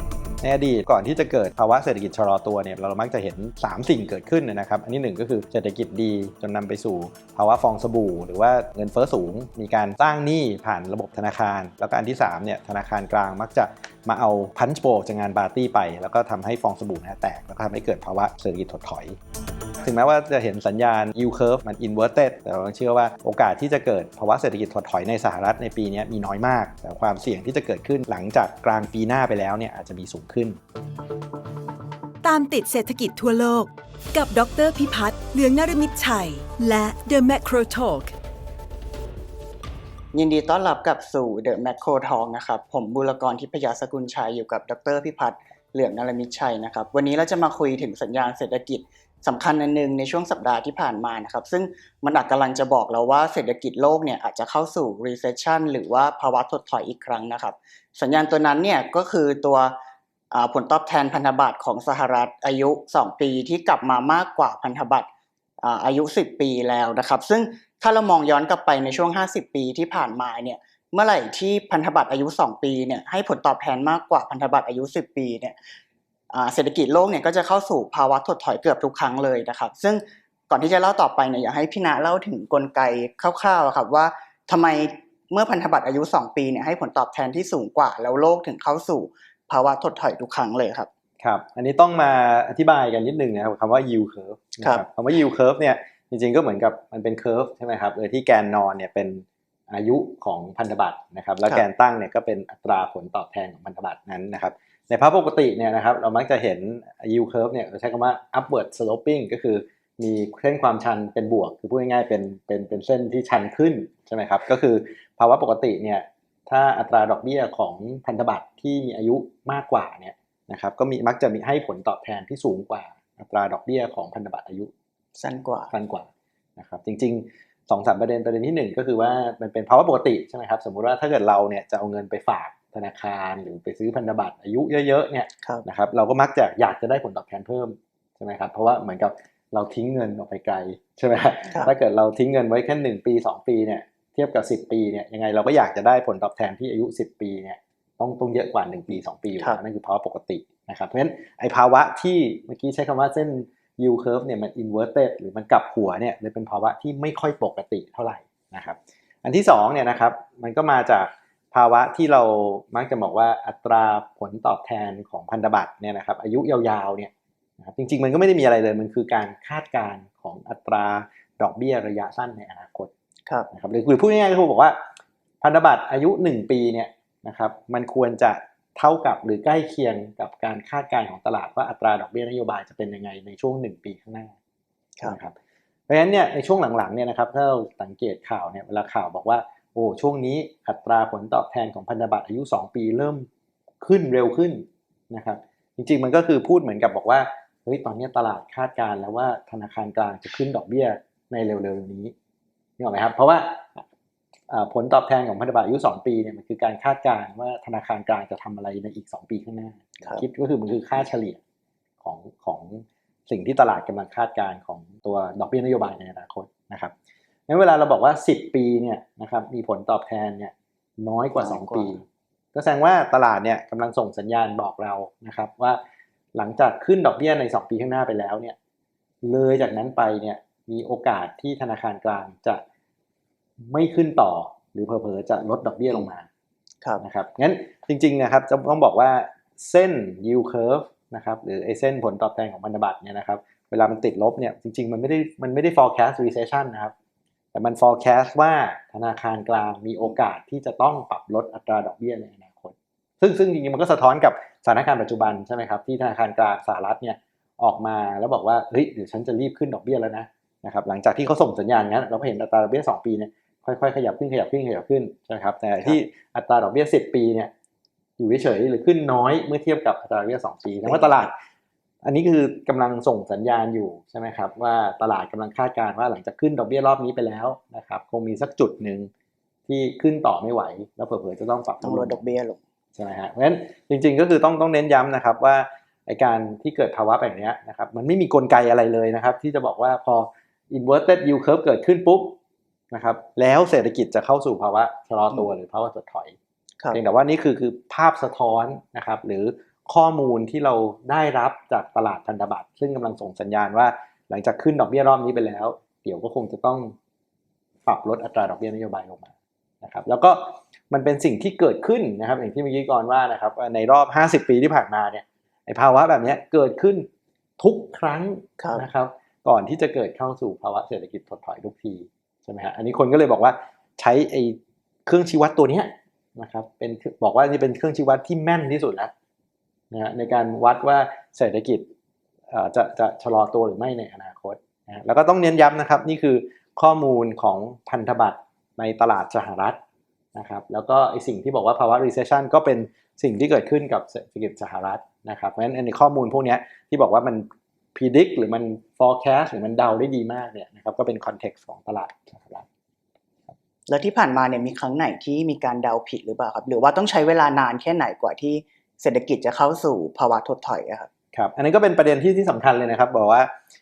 ในอดีตก่อนที่จะเกิดภาวะเศรษฐกิจชะลอตัวเนี่ยเรามักจะเห็น 3 สิ่งเกิดขึ้นนะครับ อันที่หนึ่งก็คือเศรษฐกิจดีจนนำไปสู่ภาวะฟองสบู่ หรือว่าเงินเฟ้อสูง มีการสร้างหนี้ผ่านระบบธนาคาร แล้วก็อันที่3เนี่ยธนาคารกลางมักจะมาเอาพันช์โบจากงานปาร์ตี้ไป แล้วก็ทำให้ฟองสบู่นะแตกแล้วก็ทำให้เกิดภาวะเศรษฐกิจถดถอย ถึงแม้ว่าจะเห็นสัญญาณ yield curve มัน inverted แต่เราเชื่อว่าโอกาสที่จะเกิดภาวะเศรษฐกิจถดถอยในสหรัฐในปีนี้มีน้อยมาก แต่ความเสี่ยงที่จะเกิดขึ้นหลังจากกลางปีหน้าไปแล้วเนี่ยอาจจะมีสูงขึ้น ตามติดเศรษฐกิจทั่วโลก กับดรพิพัฒน์เหลืองนรมิตรชัย และ The Macro Talk ยินดีต้อนรับกลับสู่ The Macro Talk นะครับ ผมบุรกรทิพยาสกุลชัยอยู่กับดรพิพัฒน์เหลืองนรมิตรชัยนะครับ วันนี้เราจะมาคุยถึงสัญญาณเศรษฐกิจ สำคัญอันหนึ่งในช่วงสัปดาห์ที่ผ่านมานะครับ ซึ่งมันอาจกำลังจะบอกเราว่าเศรษฐกิจโลกเนี่ยอาจจะเข้าสู่ recession หรือว่าภาวะถดถอยอีกครั้งนะครับ สัญญาณตัวนั้นเนี่ยก็คือตัวผลตอบแทนพันธบัตรของสหรัฐอายุ 2 ปีที่กลับมามากกว่าพันธบัตรอายุ 10 ปีแล้วนะครับ ซึ่งถ้าเรามองย้อนกลับไปในช่วง 50 ปีที่ผ่านมาเนี่ยเมื่อไหร่ที่พันธบัตรอายุ 2 ปีเนี่ยให้ผลตอบแทนมากกว่าพันธบัตรอายุ 10 ปีเนี่ย เศรษฐกิจโลกเนี่ยก็จะเข้าสู่ภาวะถดถอยเกือบทุกครั้งเลยนะครับ ซึ่งก่อนที่จะเล่าต่อไปเนี่ยอยากให้พี่นาเล่าถึงกลไกคร่าวๆอะครับว่าทำไมเมื่อพันธบัตรอายุ 2 ปีเนี่ยให้ผลตอบแทนที่สูงกว่า แล้วโลกถึงเข้าสู่ภาวะถดถอยทุกครั้งเลยครับครับ อันนี้ต้องมาอธิบายกันนิดนึงนะครับคำว่า yield curve นะครับคำว่า yield curve เนี่ยจริงๆก็เหมือนกับมันเป็น curve ใช่ไหมครับโดยที่แกนนอนเนี่ยเป็นอายุของพันธบัตรนะครับ แล้วครับแกนตั้งเนี่ยก็เป็นอัตราผลตอบแทนของพันธบัตรนั้นนะครับ ในภาพปกติเนี่ยนะครับเรามักจะเห็น yield curve เนี่ยเราใช้คำว่า upward sloping ก็คือมีเส้นความชันเป็นบวก คือพูดง่ายๆเป็นเป็นเป็นเส้นที่ชันขึ้นใช่ไหมครับก็คือภาวะปกติเนี่ยถ้าอัตราดอกเบี้ยของพันธบัตรที่มีอายุมากกว่าเนี่ยนะครับก็มีมักจะมีให้ผลตอบแทนที่สูงกว่าอัตราดอกเบี้ยของพันธบัตรอายุสั้นกว่าสั้นกว่านะครับจริงๆสองสามประเด็นประเด็นที่หนึ่งก็คือว่ามันเป็นภาวะปกติใช่ไหมครับสมมุติว่าถ้าเกิดเราเนี่ยจะเอาเงินไปฝาก ธนาคารหรือไปซื้อพันธบัตรอายุเยอะๆเนี่ยครับนะครับเราก็มักจะอยากจะได้ผลตอบแทนเพิ่มใช่ไหมครับเพราะว่าเหมือนกับเราทิ้งเงินออกไปไกลใช่ไหมครับครับถ้าเกิดเราทิ้งเงินไว้แค่หนึ่งปีสองปีเนี่ยเทียบกับสิบปีเนี่ยยังไงเราก็อยากจะได้ผลตอบแทนที่อายุสิบปีเนี่ยต้องต้องเยอะกว่าหนึ่งปีสองปีอยู่ครับแล้วนั่นคือภาวะปกตินะครับเพราะฉะนั้นไอภาวะที่เมื่อกี้ใช้คำว่าเส้น yield curve เนี่ยมัน inverted หรือมันกลับหัวเนี่ยเลยเป็นภาวะที่ไม่ค่อยปกติเท่าไหร่นะครับอันที่สองเนี่ยนะครับมันก็มาจาก ภาวะที่เรามักจะบอกว่าอัตราผลตอบแทนของพันธบัตรเนี่ยนะครับอายุยาวๆเนี่ยนะครับจริงๆมันก็ไม่ได้มีอะไรเลยมันคือการคาดการณ์ของอัตราดอกเบี้ยระยะสั้นในอนาคตครับนะครับหรือคือพูดง่ายๆก็คือบอกว่าพันธบัตรอายุ 1 ปีเนี่ยนะครับมันควรจะเท่ากับหรือใกล้เคียงกับการคาดการณ์ของตลาดว่าอัตราดอกเบี้ยนโยบายจะเป็นยังไงในช่วง 1 ปีข้างหน้าครับนะครับเพราะฉะนั้นเนี่ยในช่วงหลังๆเนี่ยนะครับถ้าเราสังเกตข่าวเนี่ยเวลาข่าวบอกว่า โอ้ช่วงนี้อัตราผลตอบแทนของพันธบัตรอายุ 2 ปีเริ่มขึ้นเร็วขึ้นนะครับจริงๆมันก็คือพูดเหมือนกับบอกว่าเฮ้ยตอนนี้ตลาดคาดการณ์แล้วว่าธนาคารกลางจะขึ้นดอกเบี้ยในเร็วๆนี้นี่หรอกไหมครับเพราะว่าผลตอบแทนของพันธบัตรอายุ 2 ปีเนี่ยมันคือการคาดการณ์ว่าธนาคารกลางจะทำอะไรในอีก 2 ปีข้างหน้าคิดก็คือมันคือค่าเฉลี่ยของของสิ่งที่ตลาดกำลังคาดการณ์ของตัวดอกเบี้ยนโยบายในอนาคตนะครับ งั้นเวลาเราบอกว่า 10 ปีเนี่ยนะครับมีผลตอบแทนเนี่ยน้อยกว่าน้อยก2ว่าปี ก็แสดงว่าตลาดเนี่ยกำลังส่งสัญญาณบอกเรานะครับว่าหลังจากขึ้นดอกเบี้ยใน 2 ปีข้างหน้าไปแล้วเนี่ยเลยจากนั้นไปเนี่ยมีโอกาสที่ธนาคารกลางจะไม่ขึ้นต่อหรือเผลอๆจะลดดอกเบี้ยลงมาครับนะครับงั้นจริงๆนะครับจะต้องบอกว่าเส้น yield curve นะครับหรือไอ้เส้นผลตอบแทนของพันธบัตรเนี่ยนะครับเวลามันติดลบเนี่ยจริงๆมันไม่ได้มันไม่ได้ forecast recession นะครับ แต่มัน forecast ว่าธนาคารกลางมีโอกาสที่จะต้องปรับลดอัตราดอกเบี้ยในอนาคต ซึ่งซึ่งจริงๆมันก็สะท้อนกับสถานการณ์ปัจจุบันใช่ไหมครับที่ธนาคารกลางสหรัฐเนี่ยออกมาแล้วบอกว่าเฮ้ยเดี๋ยวฉันจะรีบขึ้นดอกเบี้ยแล้วนะนะครับหลังจากที่เขาส่งสัญญาณงั้นเราก็เห็นอัตราดอกเบี้ยสองปีเนี่ยค่อยๆขยับขึ้นขยับขึ้นขยับขึ้นใช่ไหมครับแต่ที่อัตราดอกเบี้ยสิบปีเนี่ยอยู่เฉยๆหรือขึ้นน้อยเมื่อเทียบกับอัตราดอกเบี้ยสองปีแสดงว่าตลาด อันนี้คือกำลังส่งสัญญาณอยู่ใช่ไหมครับว่าตลาดกำลังคาดการณ์ว่าหลังจากขึ้นดอกเบี้ยรอบนี้ไปแล้วนะครับคงมีสักจุดหนึ่งที่ขึ้นต่อไม่ไหว แล้วเผลอๆจะต้องปรับต้องลดดอกเบี้ยลงใช่ไหมฮะเพราะฉะนั้นจริง ๆ ก็คือต้องต้องเน้นย้ำนะครับว่าไออการที่เกิดภาวะแบบเนี้ยนะครับมันไม่มีกลไกอะไรเลยนะครับ ที่จะบอกว่าพอ inverted yield curve เกิดขึ้นปุ๊บนะครับแล้วเศรษฐกิจจะเข้าสู่ภาวะชะลอตัวหรือภาวะถดถอยครับเพียงแต่ว่านี่คือคือภาพสะท้อนนะครับหรือ ข้อมูลที่เราได้รับจากตลาดพันธบัตรซึ่งกำลังส่งสัญญาณว่า หลังจากขึ้นดอกเบี้ยรอบนี้ไปแล้ว เดี๋ยวก็คงจะต้องปรับลดอัตราดอกเบี้ยนโยบายลงมานะครับแล้วก็มันเป็นสิ่งที่เกิดขึ้นนะครับอย่างที่เมื่อกี้ก่อนว่านะครับว่าในรอบ 50 ปีที่ผ่านมาเนี่ยไอ้ภาวะแบบเนี้ยเกิดขึ้นทุกครั้งครับนะครับ ก่อนที่จะเกิดเข้าสู่ภาวะเศรษฐกิจถดถอยทุกทีใช่ไหมฮะอันนี้คนก็เลยบอกว่าใช้ไอ้เครื่องชี้วัดตัวเนี้ยนะครับเป็นบอกว่านี่เป็นเครื่องชี้วัดที่แม่นที่สุดแล้ว นะฮะในการวัดว่าเศรษฐกิจจะจะชะลอตัวหรือไม่ในอนาคตนะแล้วก็ต้องเน้นย้ำนะครับนี่คือข้อมูลของพันธบัตรในตลาดสหรัฐนะครับแล้วก็ไอสิ่งที่บอกว่าภาวะ recession ก็เป็นสิ่งที่เกิดขึ้นกับเศรษฐกิจสหรัฐนะครับเพราะฉะนั้นในข้อมูลพวกนี้ที่บอกว่ามัน predict หรือมัน forecast หรือมันเดาได้ดีมากเนี่ยนะครับก็เป็น context ของตลาดสหรัฐแล้วที่ผ่านมาเนี่ยมีครั้งไหนที่มีการเดาผิดหรือเปล่าครับหรือว่าต้องใช้เวลานานแค่ไหนกว่าที่ เศรษฐกิจจะเข้าสู่ภาวะถดถอยอะครับครับ อันนี้ก็เป็นประเด็นที่ที่สำคัญเลยนะครับ บอกว่า